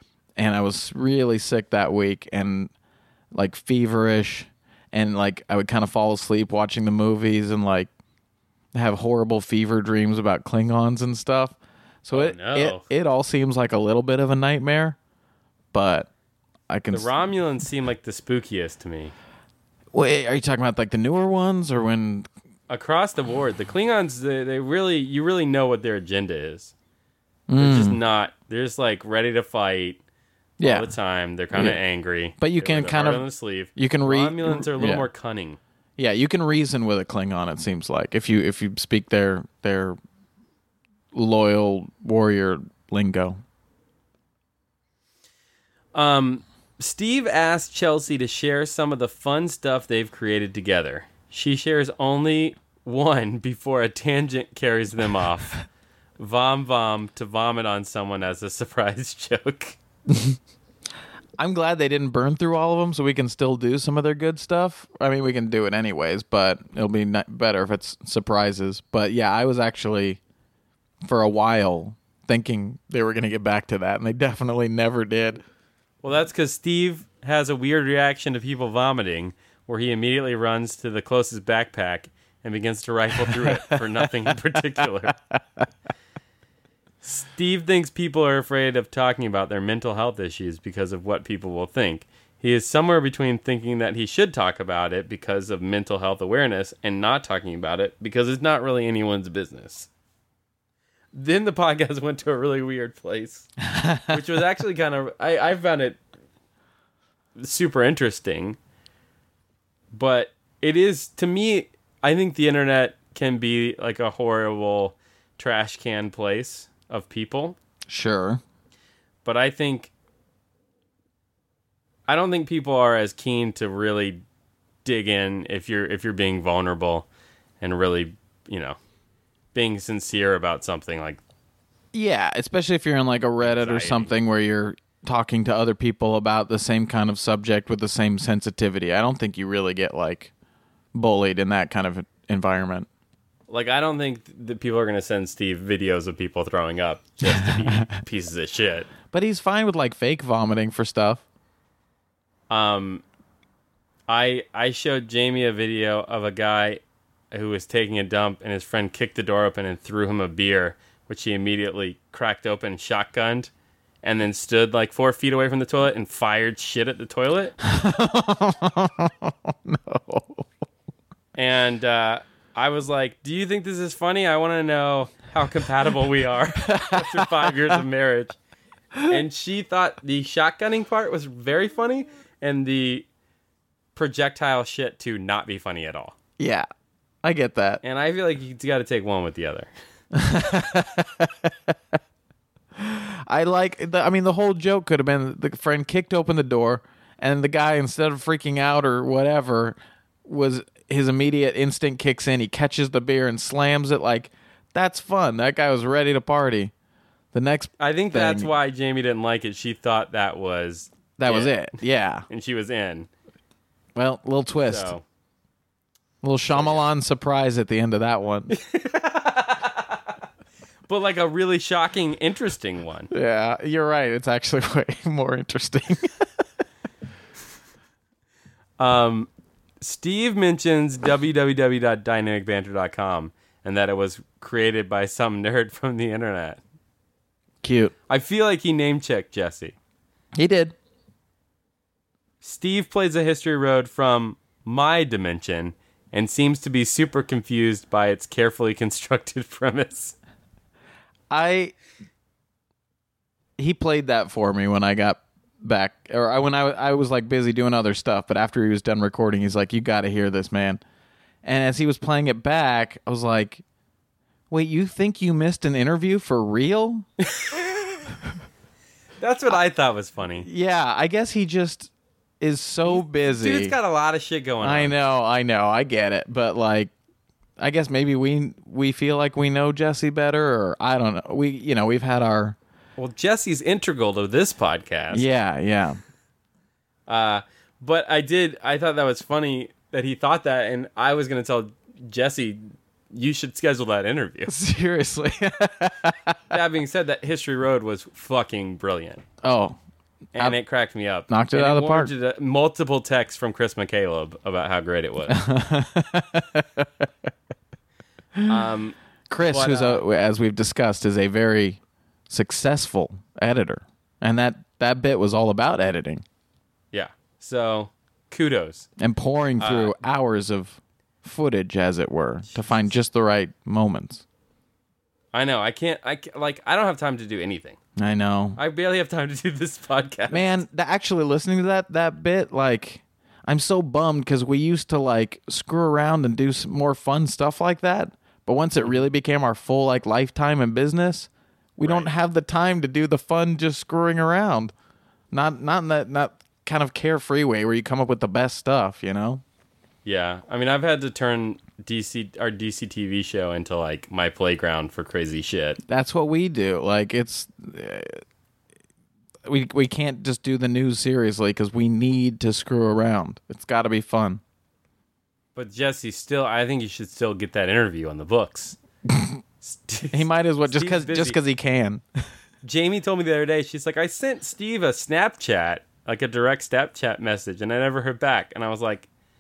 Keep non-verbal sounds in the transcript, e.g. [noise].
and I was really sick that week and like feverish, and like I would kind of fall asleep watching the movies and like have horrible fever dreams about Klingons and stuff. So it, Oh, no. it it all seems like a little bit of a nightmare, but I can. The Romulans seem like the spookiest to me. Wait, are you talking about like the newer ones or when? Across the board, the Klingons they, they really you really know what their agenda is. They're just not they're just like ready to fight Hmm. Yeah, all the time. They're kind of Yeah. angry. But you They can wear their kind heart of- on the sleeve. you can re- Romulans are a little yeah. more cunning. yeah. You can reason with a Klingon. It seems like if you if you speak their their loyal warrior lingo. Um, Steve asked Chelsea to share some of the fun stuff they've created together. She shares only one before a tangent carries them [laughs] off. Vom vom to vomit on someone as a surprise [laughs] joke. I'm glad they didn't burn through all of them, so we can still do some of their good stuff. I mean, we can do it anyways, but it'll be ni- better if it's surprises. But yeah, I was actually for a while thinking they were going to get back to that, and they definitely never did. Well, that's because Steve has a weird reaction to people vomiting, where he immediately runs to the closest backpack and begins to rifle through it for nothing in particular. Steve thinks people are afraid of talking about their mental health issues because of what people will think. He is somewhere between thinking that he should talk about it because of mental health awareness and not talking about it because it's not really anyone's business. then the podcast [laughs] went to a really weird place, which was actually kind of I, I found it super interesting. But it is to me, I think the internet can be like a horrible trash can place of people. Sure. But I think I don't think people are as keen to really dig in if you're if you're being vulnerable and really, you know, being sincere about something like Yeah, especially if you're in like a Reddit or Anxiety. something where you're talking to other people about the same kind of subject with the same sensitivity. I don't think you really get like bullied in that kind of environment. Like I don't think th- that people are gonna send Steve videos of people throwing up just to be pieces of shit. But he's fine with like fake vomiting for stuff. Um, I I showed Jamie a video of a guy who was taking a dump and his friend kicked the door open and threw him a beer, which he immediately cracked open, and shotgunned, and then stood like four feet away from the toilet and fired shit at the toilet. no. And uh, I was like, "Do you think this is funny? I want to know how compatible we are [laughs] after five years of marriage." and she thought the shotgunning part was very funny and the projectile shit to not be funny at all. Yeah. I get that. And I feel like you got to take one with the other. I like. The, I mean, the whole joke could have been the friend kicked open the door, and the guy instead of freaking out or whatever, was his immediate instinct kicks in. He catches the beer and slams it. Like that's fun. That guy was ready to party. The next I think that's Thing. why Jamie didn't like it. She thought that was that was Yeah. it. Yeah. and she was in. Well, little twist, So little Shyamalan surprise at the end of [laughs] that one. but like a really shocking interesting one. yeah, you're right. It's actually [laughs] way more [laughs] interesting. Um Steve mentions www.dynamicbanter.com and that it was created by some nerd [laughs] from the internet. Cute. I feel like he name checked Jesse. He did. Steve plays a history road from my dimension and seems to be super confused by its carefully [laughs] constructed premise. I he played that for me when I got back or I when I I was like busy doing other stuff, but after he was done recording, he's like you got to hear this, man. And as he was playing it back, I was like, "Wait, you think you missed an interview for real?" [laughs] That's what I thought was funny. yeah, I guess he just is so busy. Dude's got a lot of shit going on. I know, I know, I get it, but like, I guess maybe we we feel like we know Jesse better, or I don't know. We you know we've had our Well, Jesse's integral to this podcast. yeah yeah Uh, but I did. I thought that was funny that he thought that, and I was gonna tell Jesse, you should schedule that interview. [laughs] [laughs] seriously. that being said, that History Road was fucking brilliant, Oh, and it cracked me up. Knocked it And out of the park. warranted, uh, Multiple texts from Chris McCaleb about how great it [laughs] was. um, Chris, But, who's a, as we've discussed, is a very successful editor, and that that bit was all about editing yeah. So, kudos. and pouring through hours of footage, as it were, to find just the right moments. I know. I can't. I ca- like. I don't have time to do anything. I know, I barely have time to do this podcast. man. The, actually, listening to that that bit, like, I'm so bummed because we used to like screw around and do some more fun stuff like that, but once it really became our full like lifetime in business, we don't have the time to do the fun just screwing around. Not not in that not kind of carefree way where you come up with the best stuff, you know? Yeah. I mean, I've had to turn DC our DC TV show into like my playground for crazy shit. That's what we do. Like it's uh, we we can't just do the news seriously because we need to screw around. It's got to be fun. But Jesse, still, I think you should still get that interview on the books. [laughs] He might as well just Steve's because just busy. because he can. Jamie told me the other day, she's like, I sent Steve a Snapchat, like a direct Snapchat message, and I never heard back. And I was like,